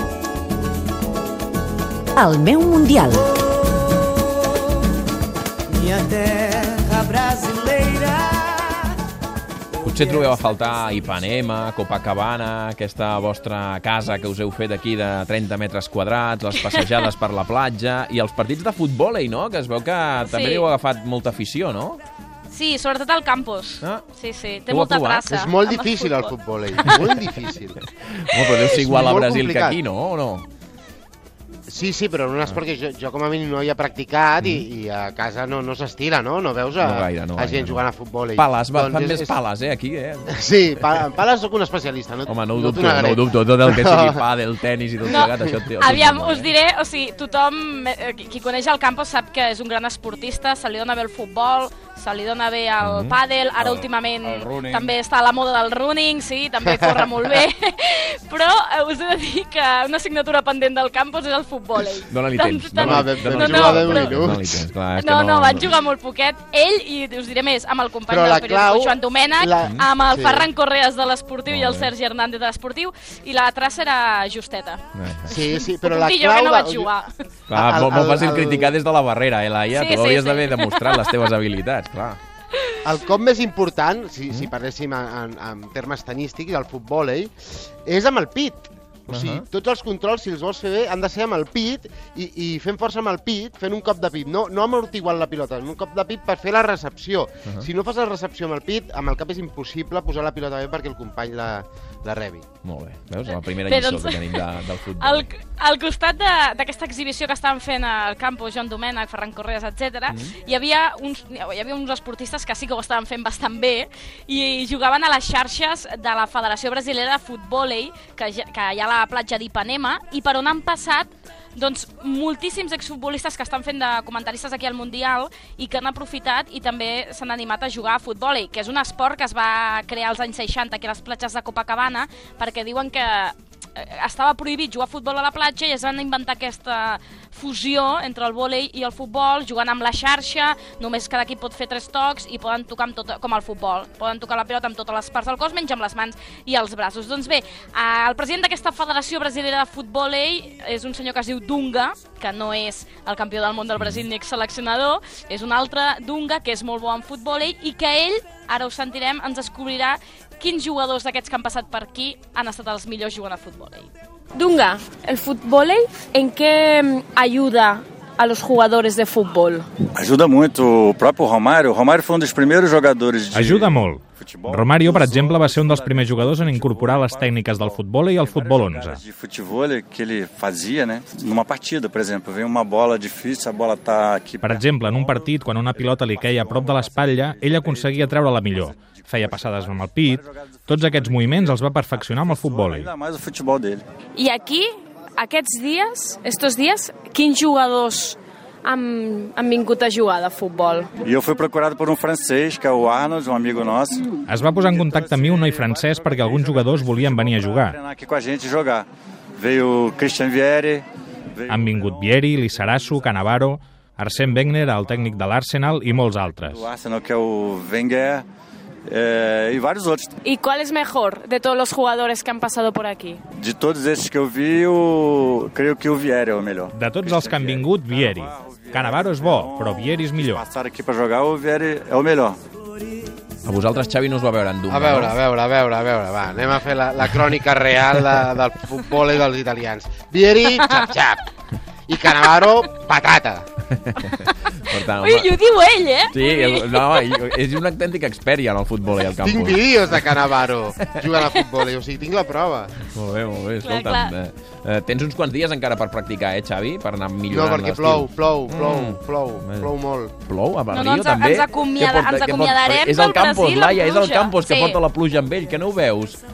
El meu Mundial. Minha terra brasileira. Potser trobeu a faltar Ipanema, Copacabana, aquesta vostra casa que us heu fet aquí de 30 metres quadrats, les passejades per la platja i els partits de futbol, eh, no? Que es veu que també Sí. heu agafat molta afició, no? Sí, sobretot al campus. Ah. Sí, sí, té molta provat? traça. És molt difícil el futbol. eh? Molt difícil. Oh, però deu ser igual a Brasil complicat. que aquí, no? O no? Sí, sí, però en un esport que jo, jo com a mínim no havia practicat i, i a casa no, no s'estila, no? No veus a, Mm. No gaire, no a gent no. jugant a futbol. Pales, va, Doncs fan és- més és- pales, eh, aquí, eh? Sí, pa, en pales sóc un especialista. No, Home, no ho no dubto, no ho dubto. Tot el que sigui pàdel, tenis i tot No, plegat, això té aviam, us diré, o sigui, tothom, eh, qui coneix el Campos sap que és un gran esportista, se li dona bé el futbol, se li dona bé el Mhm. pàdel, ara El- últimament el també està a la moda del running, sí, també corre molt bé, però eh, us he de dir que una assignatura pendent del Campos és el futbol. Dóna-li Tant- temps. tant- Home, vam- dóna-li deu Dóna-li minuts. temps, clar, és que No, no, van jugar molt poquet. Ell, i us diré més, amb el company del clau- Joan Domènech, la- amb el sí. Ferran Correas de l'Esportiu i el. Sergi Hernández de l'Esportiu, i la traça era justeta. Sí, sí, però la jo clau... que no vaig jugar. Clar, El- molt, molt el- fàcil el- criticar des de la barrera, eh, Laia? Sí, tu sí, hauries sí. d'haver demostrat les teves habilitats, clar. El cop més important, si, Mm. si parléssim en, en, en termes tenístics, del futbol, eh, és amb el pit. O sigui, Ahà. tots els controls, si els vols fer bé, han de ser amb el pit i, i fent força amb el pit, fent un cop de pit. No, no amortiguant la pilota, un cop de pit per fer la recepció. Ahà. Si no fas la recepció amb el pit, amb el cap és impossible posar la pilota bé perquè el company la, la rebi. Molt bé. Veus? La primera lliçó doncs, que tenim de, del futbol. Al, al costat de- d'aquesta exhibició que estaven fent al campus Joan Domènech, Ferran Correas, etc, Mm. hi, havia uns, hi havia uns esportistes que sí que ho estaven fent bastant bé i jugaven a les xarxes de la Federació Brasilera de Futbol que, ja- que hi ha a la platja d'Ipanema i per on han passat doncs, moltíssims exfutbolistes que estan fent de comentaristes aquí al Mundial i que han aprofitat i també s'han animat a jugar a futbol, que és un esport que es va crear als anys 60 aquí a les platges de Copacabana perquè diuen que estava prohibit jugar a futbol a la platja i es van inventar aquesta fusió entre el vòlei i el futbol, jugant amb la xarxa, només cada equip pot fer tres tocs i poden tocar amb tot, com al futbol, poden tocar la pilota amb totes les parts del cos, menys amb les mans i els braços. Doncs bé, eh, el president d'aquesta Federació Brasilera de Futbol és un senyor que es diu Dunga, que no és el campió del món del Brasil ni exseleccionador, és un altre Dunga que és molt bo en futbol i que ell, ara ho sentirem, ens descobrirà quins jugadors d'aquests que han passat per aquí han estat els millors jugant a futbol. Dunga, ¿el fútbol en qué mm, ayuda a los jugadores de fútbol? Ajuda muito. O próprio Romário, Romário foi um dos primeiros jogadores de Ajuda molt. Romario, per exemple, va ser un dels primers jugadors en incorporar les tècniques del futbol i el futbol 11. de futebol que ele fazia, né? Numa partida, por exemplo, vem uma bola difícil, a bola tá aqui Per exemple, en un partit, quan una pilota li queia a prop de l'espatlla, ell aconseguia treure-la millor. Feia passades amb el pit. Tots aquests moviments els va perfeccionar amb el futbol. I aquí, aquests dies, estos dies, quins jugadors han, han vingut a jugar de futbol? Eu fui procurado por um francês, que é o Arnold, um amigo nosso, Es va posar en contacte amb mi un noi francès perquè alguns jugadors volien venir a jugar. treinar aqui com a gente e jogar. Veio Christian Vieri, Han vingut Vieri, Lissarasu, Canavaro, Arsène Wenger, el tècnic de l'Arsenal i molts altres. do Arsenal, que é o Wenger, é, e vários outros. ¿Y cuál es mejor de todos los jugadores que han pasado por aquí? De todos esses que eu vi, eu creio que o Vieri é o melhor. De tots els que han vingut, Vieri. Canavaro és bo, però Vieri és millor. Passaram aqui para jogar, o Vieri é o melhor. A vosaltres, Xavi, no us va veure en Dunga, A veure, a veure, a veure, a veure, va, anem a fer la, la crònica real de, del futbol i dels italians. Vieri, xap-xap. I Cannavaro, patata. Per tant, Ui, i ho diu ell, eh? Sí, no, és un autèntic expert ja en el futbol i al Tinc campus. vídeos de Cannavaro jugant a futbol, o sigui, tinc la prova. Molt bé, molt bé, Clar, escolta'm. clar. Eh, eh, tens uns quants dies encara per practicar, eh, Xavi? Per anar No, millorant perquè l'estil. plou, plou, plou, Mm. plou, Bé. plou molt. Plou a No, Barrio, no, ens- també? ens acomiada- Què ens acomiadarem És el del Campos, Brasil amb Laia, és el pluja. Campos que Sí. porta la pluja amb ell, que no ho veus?